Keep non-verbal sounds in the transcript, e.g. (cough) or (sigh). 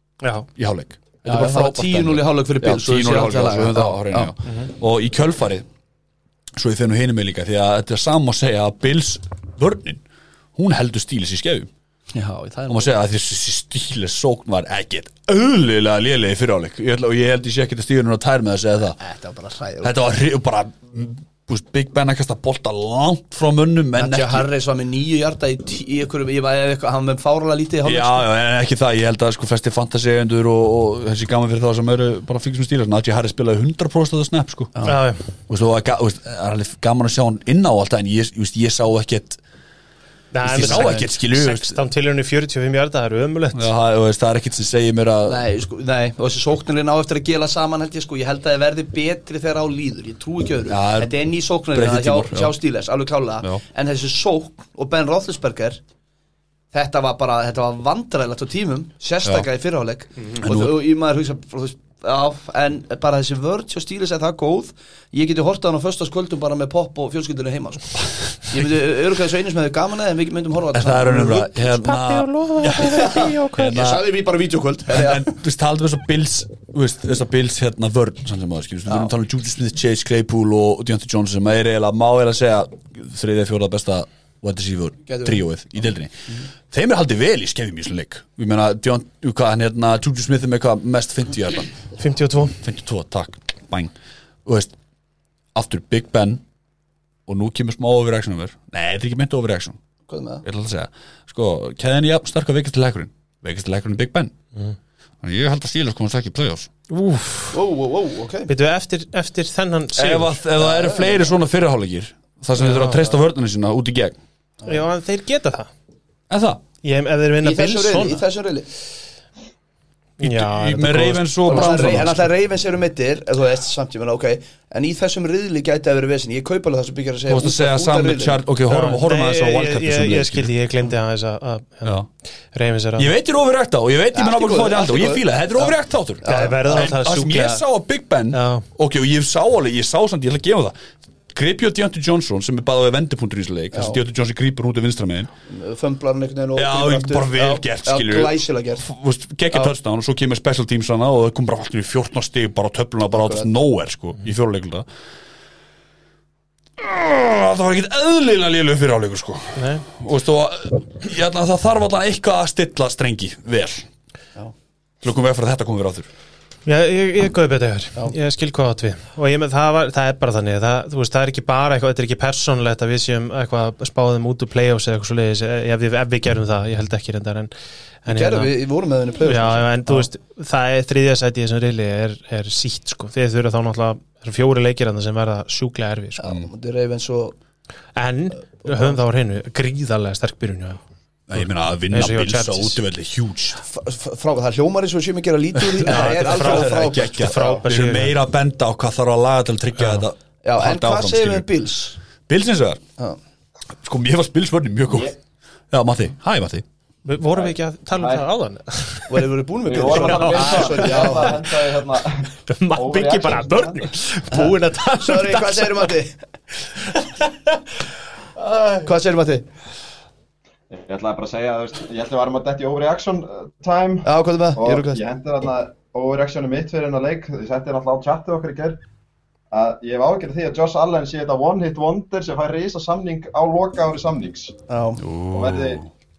Já. í hálfleik Já, það var 10-0 í hálfleik fyrir Bills, Já, svo þessi 10-0 í alltaf hálfleik, laga. svo þetta á hreinu, Já. Mhm. já. og í kjölfarið svo ég fennu hinum mig líka því að þetta er saman að segja að Bills vörnin hún heldur stílis í skefjum Já, það er og maður segja að þessi stílis sókn var ekkert auðlilega lélegi fyrir hálfleik Ég ætla- og ég held ég sé ekkert að stíðunum að tær með að segja það Þetta var bara hræður þetta var hri- bara mm, þú veist, Big Ben að kasta bolta langt frá munnum en Natja ekki Harris var með nýju hjarta í, tí- í ykkur, ég var eitthvað, hann var með fárala lítið í hálfleik Já, já, en ekki það, ég held að sko festi fantasíendur og, og þessi gaman fyrir þá sem eru bara fíkir sem stíla, Nadji Harris spilaði 100% að snap sko, Já. Já. og svo var ga- þú veist, það er alveg gaman að sjá hann inn á alltaf en ég, ég, veist, ég sá ekkert, Nei, Ég sá ekkert, skilju, þú veist. 16 tilhjörni 45 hjarta, það eru ömulegt já, það, þú veist, það er ekkert sem segir mér að Nei, sko, nei, og þessi sóknarinn á eftir að gela saman held ég sko, ég held að það verði betri þegar á líður, ég trúi ekki Já, öðru það er Þetta er ný breyttir sóknarinn hjá, tímar, já. hjá Stíles, alveg klálega Já. En þessi sókn og Ben Roethlisberger Þetta var bara, þetta var vandræðilegt á tímum, sérstaklega í fyrirháleik og, En nú- og, og ég maður hugsa, frá þú veist, já, en bara þessi vörd hjá Stíles er það góð Ég geti hortað hann á föstaskvöldum bara með popp og fjölskyldinu heima sko. Ég myndi örgæði svo einu sem hefði gaman að það en við myndum horfa á en það er raunum saman. að hérna, Ég sagði því bara vídeokvöld en, en þú veist, talaðu þess að Bills þú veist, þess að Bills hérna vörn samt sem maður, skilur, við erum að tala um Juju Smith, Chase Claypool og Deontay Johnson sem er eiginlega, má eiginlega segja þriðið, fjórða besta wide receiver Gæti verið. Mhm. tríóið í deildinni þeim er haldið vel í skefjum í þessum leik við meina, Deont, hvað, hann hérna, Juju Smith er með hvað mest 50 hjarta, 52 52, takk, bæn þú veist, aftur Big Ben og nú kemur smá overreaction over, nei, þetta er ekki meint overreaction Hvað er með það? ég ætla að segja sko, keðin ég starka veikast til leikurinn veikast til leikurinn er Big Ben þannig ég held að stílast komast ekki í playoffs Úf, Ó, ó, ó, ok byrju, eftir, eftir þennan ef, að, ef það eru fleiri svona fyrirháleikir þar sem þið þurfa að treysta vörðinu sína út í gegn Já, þeir geta það en það, Ég, ef þeir Í vinna Bills þessu reyli, í svona þessu reyli í, Já, í, þetta með er góð- Ravens og En Browns alltaf reyfins eru mittir eða Þú veist samt, ég menna, ok En í þessum riðli gæti að vera vesin Ég kaup alveg það sem byggjar Þú að segja veist að út- segja út af saman með riðlinum. Charles Ok, horfum horfum aðeins á Wildcard Ég, þessum ég, leik, ég skildi, ég glemdi aðeins að, að, Já. að reyfins er að Ég veit ég er ofurrekt á og ég veit ég Ja, menn allt í ábúin góðu, fóðið allt aldrei í og ég góðu. fíla, þetta er ofurrekt þáttur Já, það verður En alltaf það sem sjúklega- ég sá á Big Ben Já. Ok, og ég sá alveg, ég sá samt, ég ætla að gefa það Gripi og Deontay Johnson sem er bæða við vendupunktur í þessu leik Þessi Deontay Johnson grípur út af vinstra megin Fömblar hann einhvern veginn og Já, grípur aftur. bara vel Já, gert, já, skilurðu. Glæsilega gert Gekki touchdown og svo kemur special teams hana og það kom bara allir í 14 stig bara á töfluna bara out of nowhere sko í fjóruleikulda Ah, Það var ekkert eðlilega lélu fyrir áleikur sko Nei. og veistu, og, ég ætla að það þarf alltaf eitthvað að stilla strengi vel Já. Lókum veg fyrir að þetta komið verið áþur Já, ég, ég kaupi þetta yfir, ég skil hvað átt við og ég með það, var, það er bara þannig það, þú veist, það er ekki bara eitthvað, þetta er ekki persónlegt að við séum eitthvað að spáðum út úr play-offs eða eitthvað svo leiðis, ef við, ef við gerum það ég held ekki reyndar en, en Gerðu, við við vorum með henni já, plöður sko. já, en þú veist, það er þriðja sæti í þessum reyli er, er sítt sko, þið þurfa þá náttúrulega það eru fjóri leikir þarna sem verða sjúklega erfi sko. Þetta er reyfins og en höfum þá á hreinu gríðarlega sterk byrjun já. Ég meina að vinna Eins og hjá Bills á Chargers. útivelli huge f- f- frá, það hljómar eins og séum ekki að líta (laughs) úr því en Það er alveg Það er frábært geggjað. frábær Við erum sigur. meira að benda á hvað þarf að laga til að tryggja þetta Já, en halda hvað áfram, segir við skilur. um Bills? Bills eins og það Já. Sko, mér var spilsvörnum mjög góð Já, Matti, hæ Matti Við- vorum við ekki að tala um Nei. það áðan Verður verið búin með Við Bills? vorum að tala um Já, Bills, sorry, ég ætla að já. henda því hérna maður byggir bara að börni búin að tala um Sorry, hvað segir (laughs) Matti? Hvað segir Matti? Ég ætlaði bara að segja, þú veist, ég ætlaði að varum að detti overreaction uh, time Já, hvað er með? Ég er og okkur ég hendi þarna overreactionu mitt fyrir hennar leik ég setti hann alltaf á chatu okkar í gerð að ég hef ágjörð því að Josh Allen sé þetta one hit wonder sem fær reysa samning á loka ári samnings Já, og verði,